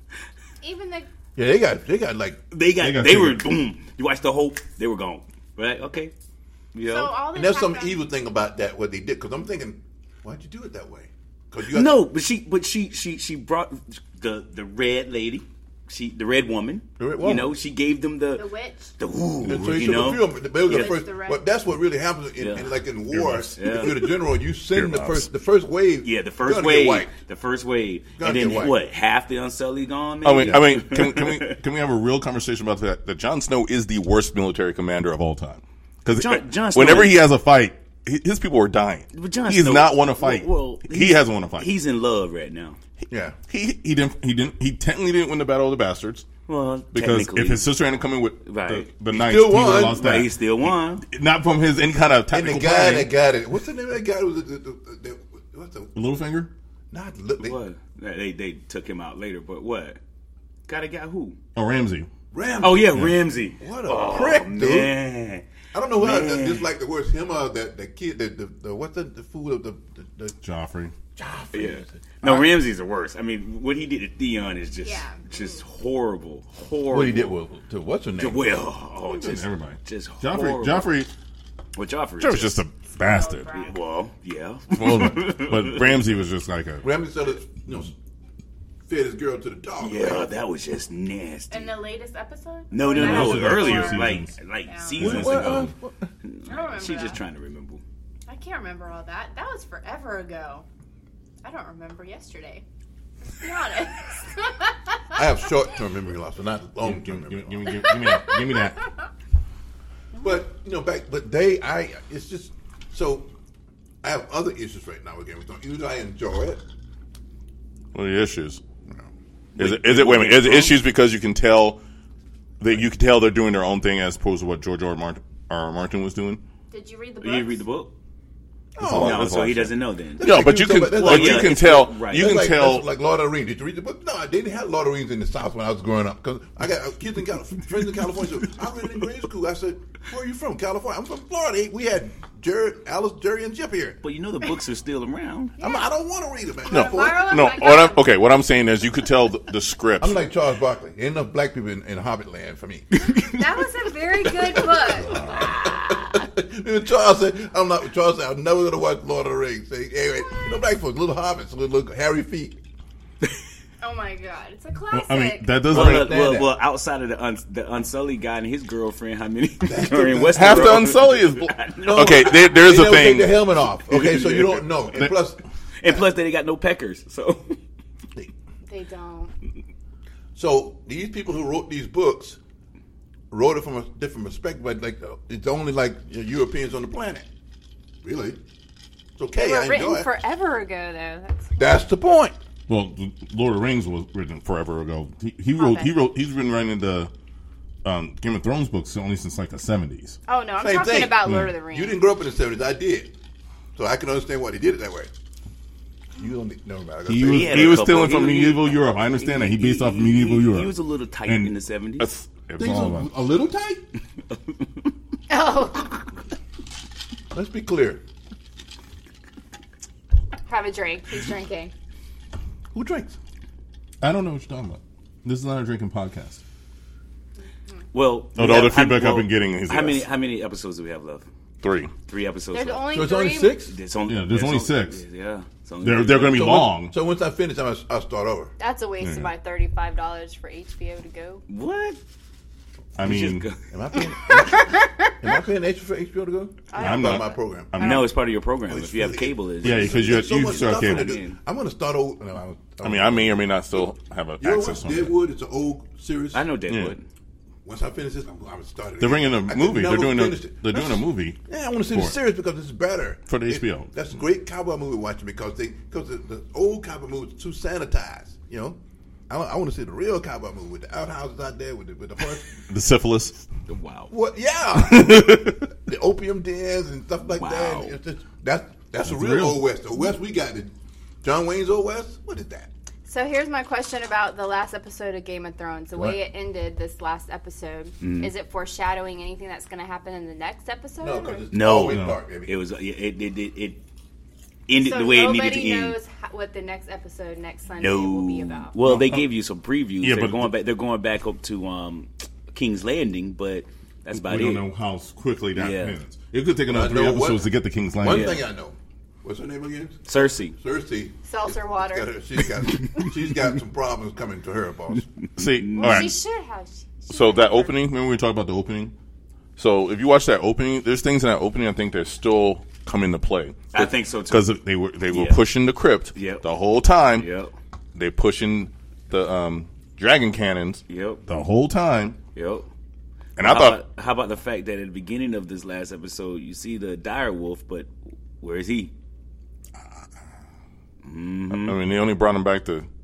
Even the Yeah, they got they got like They got. They, They got were taken. boom. You watched the whole. They were gone. Right? Okay. You so know? all this And there's some happened- evil thing about that what they did because I'm thinking, why'd you do it that way? Because you got- no, but she, but she, she, she brought the the red lady. She the red woman. The red You woman. know, she gave them the the witch. the ooh, And so you, you took know. a few of them. They were the Yeah. first. The red- But that's what really happens in, Yeah. in like in war. Earmuffs. If Yeah. you're the general, you send the Earmuffs. first the first wave. Yeah, the you're first gonna get wave, wiped. the first wave, Gotta and get then wiped. what? Half the Unsullied gone. I Maybe? mean, I mean, can, can we can we have a real conversation about that? That Jon Snow is the worst military commander of all time. Because Jon- Jon Snow whenever is- he has a fight, hi- his people are dying. But Jon he's Snow- not want to fight. Well, he hasn't want to fight. He's in love right now. Yeah. he he didn't he didn't he technically didn't win the battle of the bastards Well, because technically, if his sister hadn't come in with Right. the, the knife, he still would have won. lost but that. he still won. Not from his any kind of And the technical guy planning. that got it, what's the name of that guy? who Was the, the, the, the, what's the, Littlefinger. not Lit- What? They they took him out later, but what? Gotta got who? Oh, Ramsey. Ram. Oh yeah, Ramsey. What a prick, dude. Yeah. I don't know who I Man. dislike the worst. Him or that the kid, the, the, the what's the, the food of the, the, the Joffrey. Yeah. No, Ramsey's the worst. I mean, what he did to Theon is just Yeah. just horrible. Horrible. What he did was to what's her name? well, oh, just Everybody. Just Joffrey. horrible. Joffrey. Well, Joffrey. Joffrey's just a bastard. Right. Well, yeah. Well, but Ramsey was just like a. Ramsey said, it, you know, fed his girl to the dog. yeah, right? that was just nasty. In the latest episode? No, no, Or no. not? Earlier, Or- like seasons. uh, like Yeah. seasons What- uh, ago. what- I don't remember. She's just that. trying to remember. I can't remember all that. That was forever ago. I don't remember yesterday. Let's be honest. I have short-term memory loss, but not long-term Give, memory give, loss. give, me- give, give me that. Give me that. But you know, back but they I it's just so I have other issues right now with Game of Thrones. Either I enjoy it. What are the issues? Is it, is it wait a minute? Is it issues because you can tell that you can tell they're doing their own thing as opposed to what George R. R. Martin, R. R. Martin was doing? Did you read the book? You didn't read the book? Oh, no, that's so all he shit. doesn't know then. No, but you can, That's but like- you yeah, can it's tell, like- right. you can That's like, tell, that's like Lord of the Rings. Did you read the book? No, I didn't have Lord of the Rings in the South when I was growing up. Because I got uh, kids in California, friends in California. So I read it in grade school. I said, "Where are you from? California? I'm from Florida. We had Jared, Alice, Jerry, and Jip here. But you know the books are still around. I'm, I don't want to read it, man. no, Tomorrow is no. like- What I'm, okay, what I'm saying is you could tell the, the script. I'm like Charles Barkley. Ain't enough black people in, in Hobbit Land for me. That was a very good book. Even Charles said, "I'm not." Charles said, "I'm never gonna watch Lord of the Rings." Say, anyway, you know, black folks, little hobbits, little, little hairy feet. Oh my god, it's a Well, classic. I mean, that doesn't. Well, look, understand well, that. well, outside of the un- the Unsullied guy and his girlfriend, how many are in Westeros? half the Unsullied is. bl- No. okay, there, there's they a never Take the thing. helmet off. Okay, so you don't know. And plus, and plus they ain't got no peckers. So they don't. so these people who wrote these books wrote it from a different perspective. But like, uh, it's only like the Europeans on the planet, really. It's okay. They were I written enjoy it. forever ago, though. That's That's the point. Well, Lord of the Rings was written forever ago. He, he wrote. He Hobbit. wrote. He's been writing the um, Game of Thrones books only since like the 70s. oh no, I'm Same talking thing. about Lord of the Rings. You didn't grow up in the seventies. I did, so I can understand why they did it that way. You don't need, never mind. I gotta He say was, it. He had he a was couple- stealing from he- he- medieval Europe. I understand that he based off medieval he, Europe. He was a little tight in the seventies. That's, Things all are about- a little tight. Oh, Let's be clear. have a drink. He's drinking. Who drinks? I don't know what you're talking about. This is not a drinking podcast. Well, With we all have- Oh, the feedback how- I've been getting is how many yes. how many episodes do we have left? Three. Three episodes. There's left. only So it's three. only six. There's only Yeah, there's only six. Yeah, it's only They're they're going to be So long. Once, so once I finish, I'm, I'll start over. That's a waste of my thirty-five dollars for HBO to go. what? I mean, Just Am I paying? am I paying extra for HBO to go? I'm Part of not. my program. Uh, go- no, it's part of your program. Oh, if it's you have really- cable, it's yeah, because you There's so you much still have stuff in cable. it. I'm going to start over. No, I'm, I mean, I may or may not still have a you know access what? on it. Deadwood. It's an old series. I know Deadwood. Once I finish this, I'm, I'm starting. They're bringing a movie. They're doing a they're doing a movie. Yeah, I want to see the for it. series because it's better For the It- HBO. that's a great cowboy movie watching because they because the, the old cowboy movies are too sanitized. You know, I, want to see the real cowboy movie with the outhouses out there with the, with the horse. The syphilis. Wow. What? Yeah, the opium dens and stuff like that. Wow. It's just- that's that's the That's real, real. old west. The west we got. The John Wayne's old west. What is that? So here's my question about the last episode of Game of Thrones. The way it ended this last episode, Mm-hmm. is it foreshadowing anything that's going to happen in the next episode? No, or- because it's No. always No. dark. Baby. It was. It it it, it, it ended so the way it nobody needed to end. knows ho- what the next episode next Sunday No. will be about. Well, they gave you some previews. Uh, Yeah, they're but- going back. They're going back up to um, King's Landing, but that's about We it. don't know how quickly that Yeah. happens. It could take I another three know what- episodes to get the King's One Landing. thing I know. What's her name again? Cersei. Cersei. Seltzer It's- water. it's got her- she's got she's got some problems coming to her, boss. See, all Well, she right. should have. She, she So should that have. opening, remember we talked about the opening. So if you watch that opening, there's things in that opening I think that still come into play I think so too. because they were they were Yeah. pushing the crypt Yep. the whole time. Yep. They're pushing the um, dragon cannons Yep. the whole time. Yep. And I how, thought, about, how about the fact that at the beginning of this last episode, you see the dire wolf, but where is he? I mean, they only brought him back to,